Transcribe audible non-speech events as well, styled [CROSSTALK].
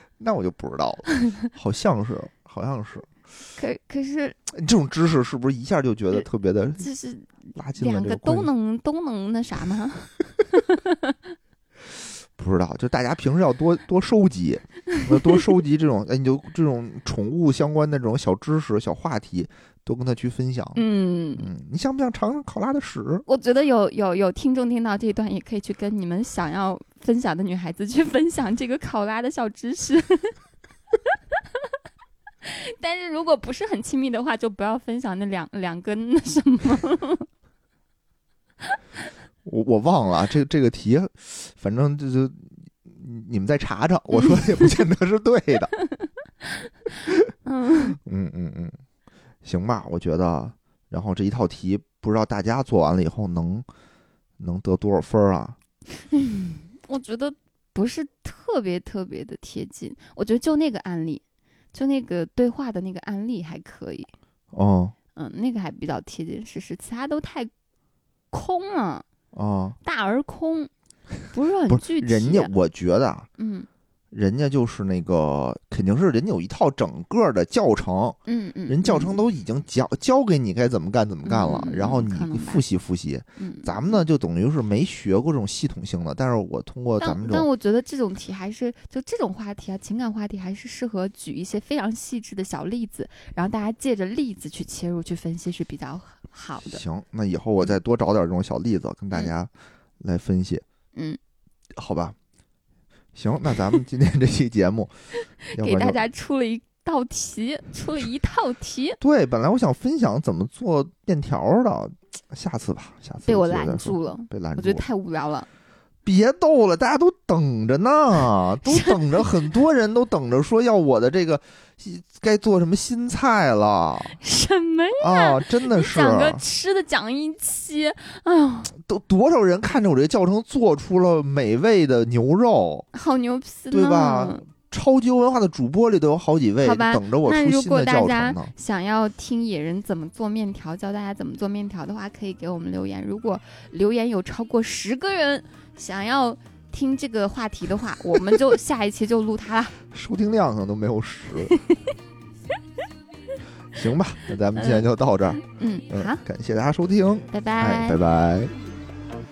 那我就不知道了，[LAUGHS] 好像是好像是。可可是这种知识是不是一下就觉得特别的就是拉近了两这个个都关系能都能那啥吗？不知道，就大家平时要多 [LAUGHS] 多收集，要多收集这种，哎，你就这种宠物相关的这种小知识、小话题，多跟他去分享。嗯。嗯你想不想尝尝考拉的屎？我觉得有有有听众听到这一段，也可以去跟你们想要分享的女孩子去分享这个考拉的小知识。 [LAUGHS] 但是如果不是很亲密的话，就不要分享那两两根那什么。我我忘了啊这这个题，反正就就你们再查查，我说的也不见得是对的。 [LAUGHS] 嗯嗯嗯嗯，行吧，我觉得，然后这一套题，不知道大家做完了以后能能得多少分儿啊？我觉得不是特别特别的贴近。我觉得就那个案例，就那个对话的那个案例还可以，哦嗯，那个还比较贴近事实，其他都太空了，哦，大而空，不是很不具体。人家我觉得啊，嗯人家就是那个肯定是人家有一套整个的教程，嗯嗯，人教程都已经教教给你该怎么干怎么干了，嗯嗯嗯然后可能你吧复习复习。嗯，嗯咱们呢就等于是没学过这种系统性的，但是我通过咱们但这但种我觉得这种题还是就这种话题啊，情感话题还是适合举一些非常细致的小例子，然后大家借着例子去切入去分析是比较好的。行，那以后我再多找点这种小例子跟大家来分析，嗯，好吧？行，那咱们今天这期节 [LAUGHS] 目，要不给然大就家出了一道题，出了一套 [LAUGHS] 题，对，本来我想分享怎么做面条的，下次吧，下次被我接着拦说住了，被拦我住觉了。得太无聊了。别逗了，大家都等着 [LAUGHS] 呢，都等着，很多人都等着说要我的这个该做什么新菜了什么哎呀？啊！真的你是，讲个吃的讲一期，哎呦，都多少人看着我这个教程做出了美味的牛肉，好牛批呢！对吧？超级文化的主播里都有好几位好吧等着我那出如新果的大教家程呢。想要听野人怎么做面条，教大家怎么做面条的话，可以给我们留言。如果留言有超过十个人想要听这个话题的话，我们就 [LAUGHS] 下一期就录它了。收听量可能都没有 [LAUGHS] 十。行吧，那咱们今天就到这儿。嗯，嗯好，，感谢大家收听，拜嗯哎，拜。拜拜。